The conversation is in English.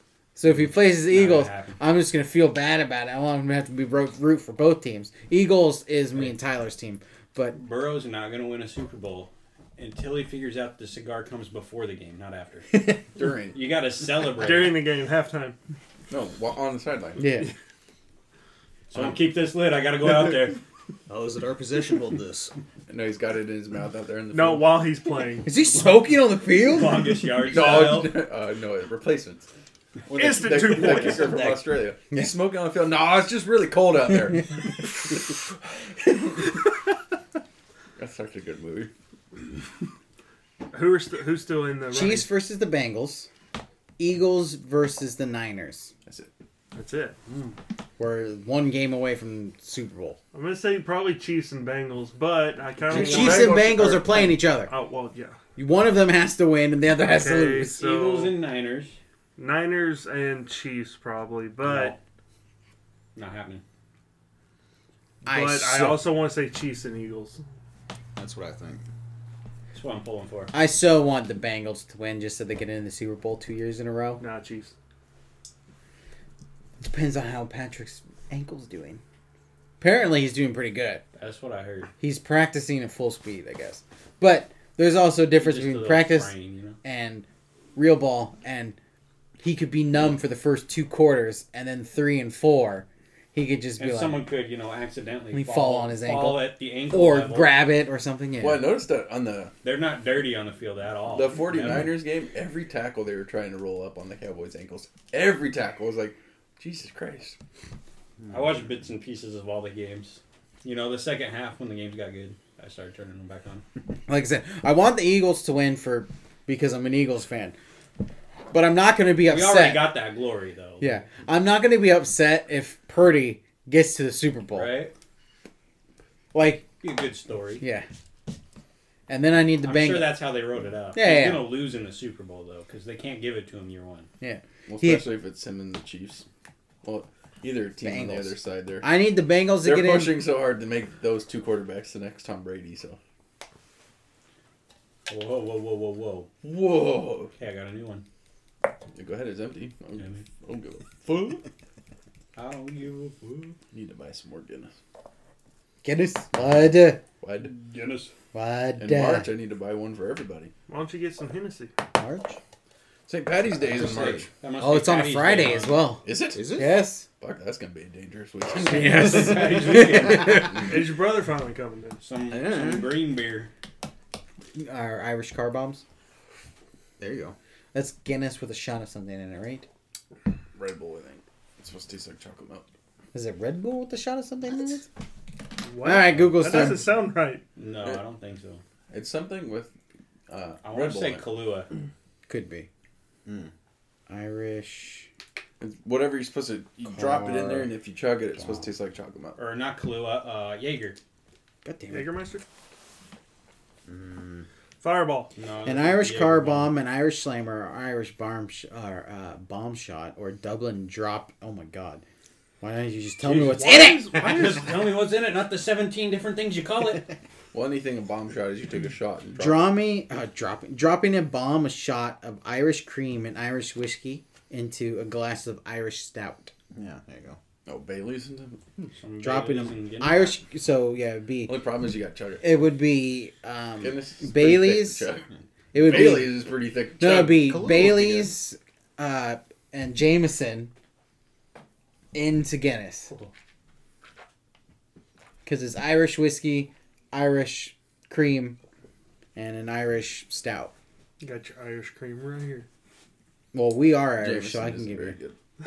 So if he plays the gonna Eagles, happen. I'm just gonna feel bad about it. I want him to have to be ro- root for both teams. Eagles is me and Tyler's team, but Burrow's not going to win a Super Bowl until he figures out the cigar comes before the game, not after. During. You got to celebrate. During the game, halftime. No, wa- on the sideline. yeah, so I'm keep this lit. I got to go out there. Oh, is it our possession? Hold this. No, he's got it in his mouth out there in the No, field. while he's playing. is he smoking on the field? Longest yard No, style. uh, no, replacements. Or Instant that- two that points. kicker from Australia. He's smoking on the field. No, it's just really cold out there. That's such a good movie. Who are st- who's still in the running? Chiefs versus the Bengals, Eagles versus the Niners. That's it. That's it. We're one game away from Super Bowl. I'm gonna say probably Chiefs and Bengals, but I kind The of Chiefs and Bengals are playing each other. Oh well, yeah. One of them has to win and the other has to Okay, lose. so Eagles and Niners. Niners and Chiefs probably, Oh, but Not happening. I but I, so- also want to say Chiefs and Eagles. That's what I think. That's what I'm pulling for. I so want the Bengals to win just so they get in the Super Bowl two years in a row. Nah, Chiefs. Depends on how Patrick's ankle's doing. Apparently, he's doing pretty good. That's what I heard. He's practicing at full speed, I guess. But there's also a difference Just a between little practice sprain, you know? and real ball, and he could be numb for the first two quarters, and then three and four, he could just be And like, someone could, you know, accidentally He fall on his ankle. fall at the ankle, or level. grab it or something. Yeah. Well, I noticed that on the They're not dirty on the field at all. the 49ers game, every tackle they were trying to roll up on the Cowboys' ankles, every tackle was like, Jesus Christ. I watched bits and pieces of all the games. You know, the second half when the games got good, I started turning them back on. Like I said, I want the Eagles to win for because I'm an Eagles fan, but I'm not going to be We upset. already got that glory though. Yeah, I'm not going to be upset if Purdy gets to the Super Bowl. Right? Like, Be a good story. yeah. And then I need the I'm Bengals. sure that's how they wrote it up. Yeah, He's yeah. gonna lose in the Super Bowl though, because they can't give it to him year one. yeah, Well, He- especially if it's him and the Chiefs. Well, either team on the Bengals. other side there. I need the Bengals to They're get pushing so hard to make those two quarterbacks the next Tom Brady, so. Whoa, whoa, whoa, whoa, whoa, whoa. Whoa! Okay, I got a new one. Go ahead, it's empty. I'm, Damn it. I'm good. Food? I don't give a fuck. Need to buy some more Guinness. in. Get us. Bud. Why Guinness. Why In da- March, I need to buy one for everybody. Why don't you get some Hennessy? March? St. Patty's Day is in March. Oh, it's on a Friday as well. Is it? Is it? Yes. Fuck, that's gonna be a dangerous weekend. Is your brother finally coming in? some, Yeah. some green beer. Our Irish car bombs. There you go. That's Guinness with a shot of something in it, right? Red Bull, I think. It's supposed to taste like chocolate milk. Is it Red Bull with a shot of something in it? What? All right, Google That doesn't search. sound right. No, I don't think so. It's something with uh, I Red want to Bull. say in it. Kahlua. Could be. Irish. It's whatever you're supposed to you drop it in there, and if you chug it, it's supposed to taste like chocolate milk. Or not Kahlua, uh, Jaeger. God damn it. Jägermeister? Mm. Fireball. No, An that's Irish Jaeger car bomb, an Irish slammer, or Irish bomb sh- or uh, bomb shot, or Dublin drop. Oh my god! Why don't you just tell me what's Why in it? is- why is- Just tell me what's in it, not the 17 different things you call it. Well, anything a bomb shot is you take a shot and drop. Draw me, uh, dropping, dropping a bomb, a shot of Irish cream and Irish whiskey into a glass of Irish stout. Yeah, there you go. it. Oh, Bailey's. In the... Some Dropping Baileys and them Guinness. Irish. So yeah, it'd be Only problem is you got to chug it. it would be um, Guinness is pretty thick to Bailey's. chug. It would Bailey's is pretty thick. be no, No, it'd be Kahlua would be Bailey's uh, and Jameson into Guinness. because it's Irish whiskey, Irish cream, and an Irish stout. You got your Irish cream right here. Well, we are Irish, so I can give very you good.